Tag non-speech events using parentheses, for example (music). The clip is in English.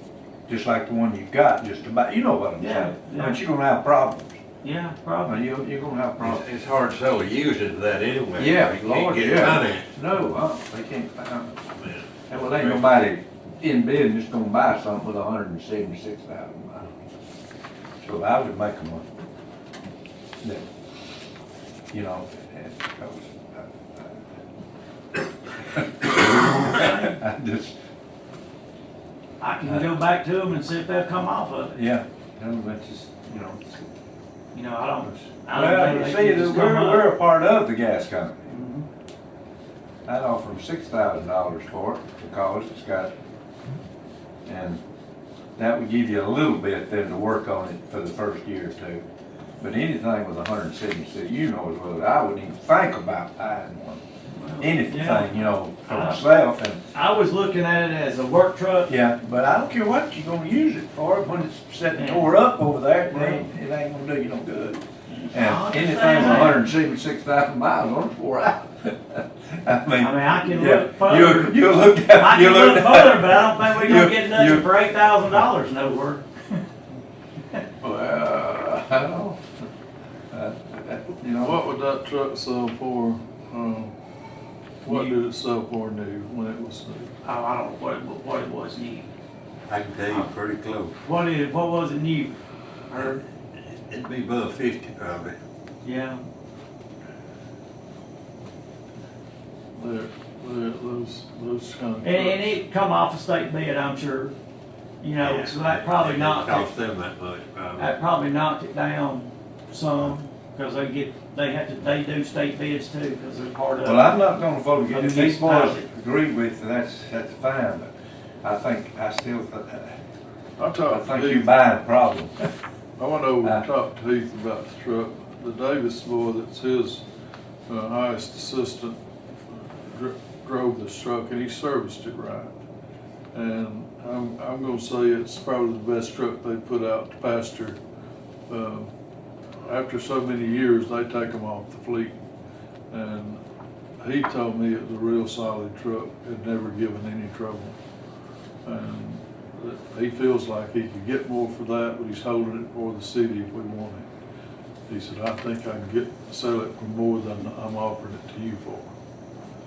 just like the one you've got, just about, you know what I'm Yeah, saying? yeah. I mean, you're gonna have problems, Yeah, I probably. mean, you're, you're gonna have problems. It's it's hard to sell a used it to that anyway. Yeah, You can't Lord, get yeah. money. No, uh, they can't, uh, Man, and well, ain't nobody in business gonna buy something with hundred and seventy-six thousand miles. So I would make them a, that, you know, and, because uh, (laughs) I I just, I can go back to them and see if they'll come off of it. yeah, no, that's just, you know. You know, I don't, I Well, don't you think see, they can we're, just come up. we're a part of the gas company. Mhm. I'd offer them six thousand dollars for it because it's got, and that would give you a little bit then to work on it for the first year or two. But anything with a hundred and seventy-six, you know as well as I wouldn't even think about buying one, Yeah. anything, you know, for Uh-huh. myself and, I was looking at it as a (laughs) work truck. yeah, but I don't care what you're gonna use it for, when it's sitting tore up over there, it ain't, it ain't gonna do you no good. I And anything with understand that. hundred and seventy-six thousand miles on it, (laughs) wore out. I I mean, mean, I can yeah, look further. you you look I at you can look look further, but I don't think we're You- gonna get you- nothing for eight thousand dollars nowhere. Well, I don't know. Uh, You know, What would that truck sell for, um, what did it sell for new when it was new? Oh, I don't know what, what- what it was new. I can tell you pretty close. What is, what was it new? Or, It'd be above fifty probably. yeah, There, there, those, those kind of and, and trucks. it come off a state bid, I'm sure. You know, so that probably Uh, It knocked it, Cost them that much probably. that probably knocked it down some, cause they get, they have to, they do state bids too, cause they're part of. well, I'm not gonna vote I against, mean, if these it's boys positive. agree with, you, that's, that's fine, but I think, I still, th- I I talked to think you Heath, buying a problem. I went over Uh. and talked to Heath about the truck, the Davis boy that's his, uh, highest assistant dr- drove this truck and he serviced it right. And I'm, I'm gonna say it's probably the best truck they put out to pasture. Um, After so many years, they take them off the fleet. And he told me it was a real solid truck, had never given any trouble. And that he feels like he could get more for that, but he's holding it for the city if we want it. He said, I think I can get, sell it for more than I'm offering it to you for.